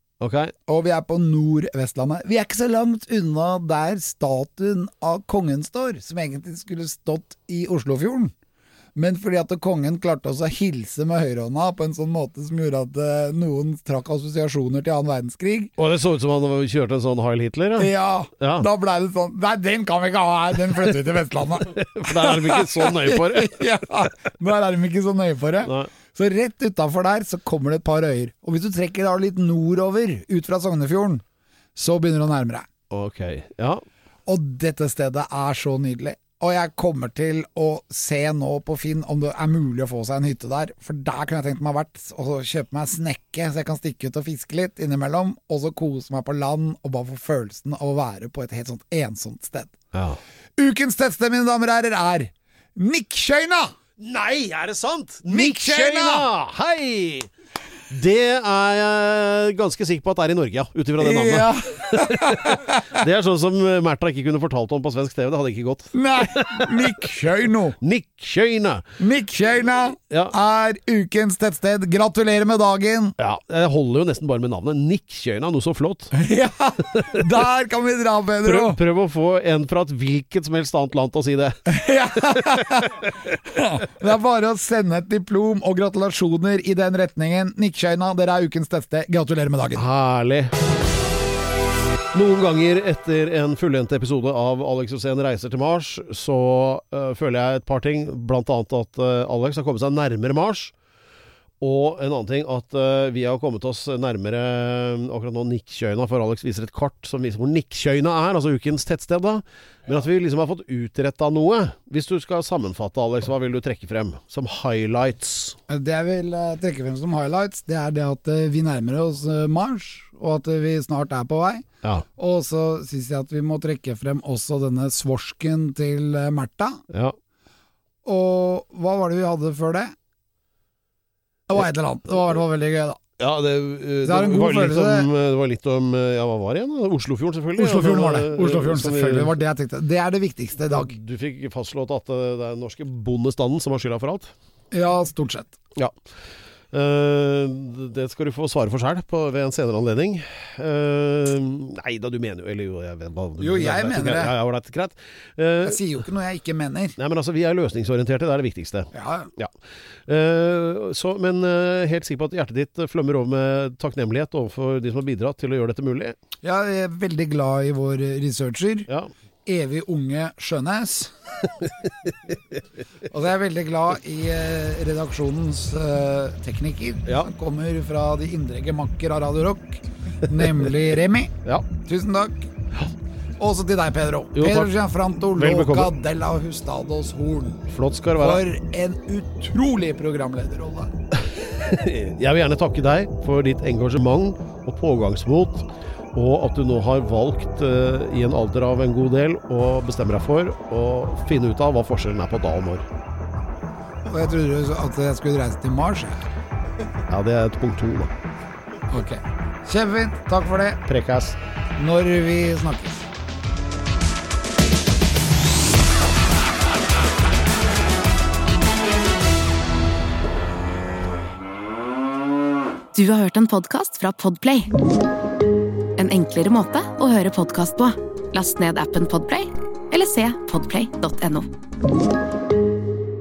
Ok? Og vi er på Nordvestlandet. Vi er ikke så langt unna der statuen av kongen står, som egentlig skulle stått i Oslofjorden. Men fordi at kongen klarte også å hilse med høyrehånda på en sånn måte som gjorde at eh, noen trakk assosiasjoner til annen verdenskrig. Og det så ut som han kjørte en sånn Heil Hitler, ja. Ja, Ja. da blei det sånn Nei, den kan vi ikke ha her, den flytter vi til Vestlandet. For der er de ikke så nøye for det. ja, Der er de ikke så nøye for det. Nei. Så rett utafor der så kommer det et par øyer. Og hvis du trekker da litt nordover, ut fra Sognefjorden, så begynner du å nærme deg. Ok, ja. Og dette stedet er så nydelig. Og jeg kommer til å se nå på Finn om det er mulig å få seg en hytte der, for der kunne jeg tenkt meg å ha vært, og så kjøpe meg snekke så jeg kan stikke ut og fiske litt innimellom, og så kose meg på land og bare få følelsen av å være på et helt sånt ensomt sted. ja. Ukens tettsted, mine damer og herrer, er Nikkjøyna! Nei, er det sant? Mikkjøyna! Hei! Det er jeg ganske sikker på at det er i Norge, ja. Ut ifra det navnet. Ja, Det er sånn som Märtha ikke kunne fortalt om på svensk TV. Det hadde ikke gått. nei, Nikkjøyno. Nikkjøyna! Nikkjøyna Ja. er ukens tettsted. Gratulerer med dagen! Ja, jeg holder jo nesten bare med navnet. Nikkjøyna, noe så flott. Ja, der kan vi dra, Pedro! Prøv, prøv å få en fra et hvilket som helst annet land til å si det. Det er bare å sende et diplom og gratulasjoner i den retningen. Nikkjøyna, dere er ukens tettsted. Gratulerer med dagen. Herlig. Noen ganger etter en fullendt episode av Alex Rosén reiser til Mars, så øh, føler jeg et par ting. Blant annet at øh, Alex har kommet seg nærmere Mars. Og en annen ting at øh, vi har kommet oss nærmere øh, akkurat nå Nikkjøyna, for Alex viser et kart som viser hvor Nikkjøyna er, altså ukens tettsted, da. Men at vi liksom har fått utretta noe. Hvis du skal sammenfatte, Alex, hva vil du trekke frem som highlights? Det jeg vil eh, trekke frem som highlights, det er det at eh, vi nærmer oss eh, Mars, og at eh, vi snart er på vei. Ja. Og så syns jeg at vi må trekke frem også denne svorsken til eh, Märtha. ja. Og hva var det vi hadde før det? Det var et eller annet. Det var i hvert fall veldig gøy, da. Ja, det, eh, det, er en god var litt følelse, det. om, eh, det var litt om eh, Ja, hva var det igjen? da? Oslofjorden, selvfølgelig. Oslofjorden var det. Ja, eh, Oslofjorden, som vi- selvfølgelig. Det var det jeg tenkte. Det er det viktigste i dag. Du fikk fastslått at eh, det er den norske bondestanden som har skylda for alt. Ja, stort sett. Eh, det skal du få svare for sjøl ved en senere anledning. Eh, nei da, du mener jo Eller jo, jeg vet hva du Jo, jeg mener det. Ja, ja, ålreit, greit. Eh, Jeg sier jo ikke noe jeg ikke mener. nei, men altså, vi er løsningsorienterte. Det er det viktigste. Ja, Ja. Eh, så, men eh, helt sikker på at hjertet ditt flømmer over med takknemlighet overfor de som har bidratt til å gjøre dette mulig. jeg er veldig glad i vår researcher. Ja, Evig unge Skjønæs. Og så er jeg veldig glad i eh, redaksjonens eh, tekniker, Ja. som kommer fra de indre gemakker av Radio Rock, nemlig Remi. ja. Tusen takk. Også til deg, Pedro. Jo, takk. Pedro Gianfranto Vel Loca bekomme. della Hustados Horn. Flott skal det være. For en utrolig programlederrolle. Jeg vil gjerne takke deg for ditt engasjement og pågangsmot, og at du nå har valgt eh, i en alder av en god del å bestemme deg for å finne ut av hva forskjellen er på da og når. Og jeg trodde jo at jeg skulle reise til Mars. jeg. Ja, det er et punkt to, da. Ok. Kjempefint. Takk for det. Prekas. Når vi snakkes. Du har hørt en podcast fra Podplay. En enklere måte å høre podcast på. Last ned appen Podplay, eller se podplay.no.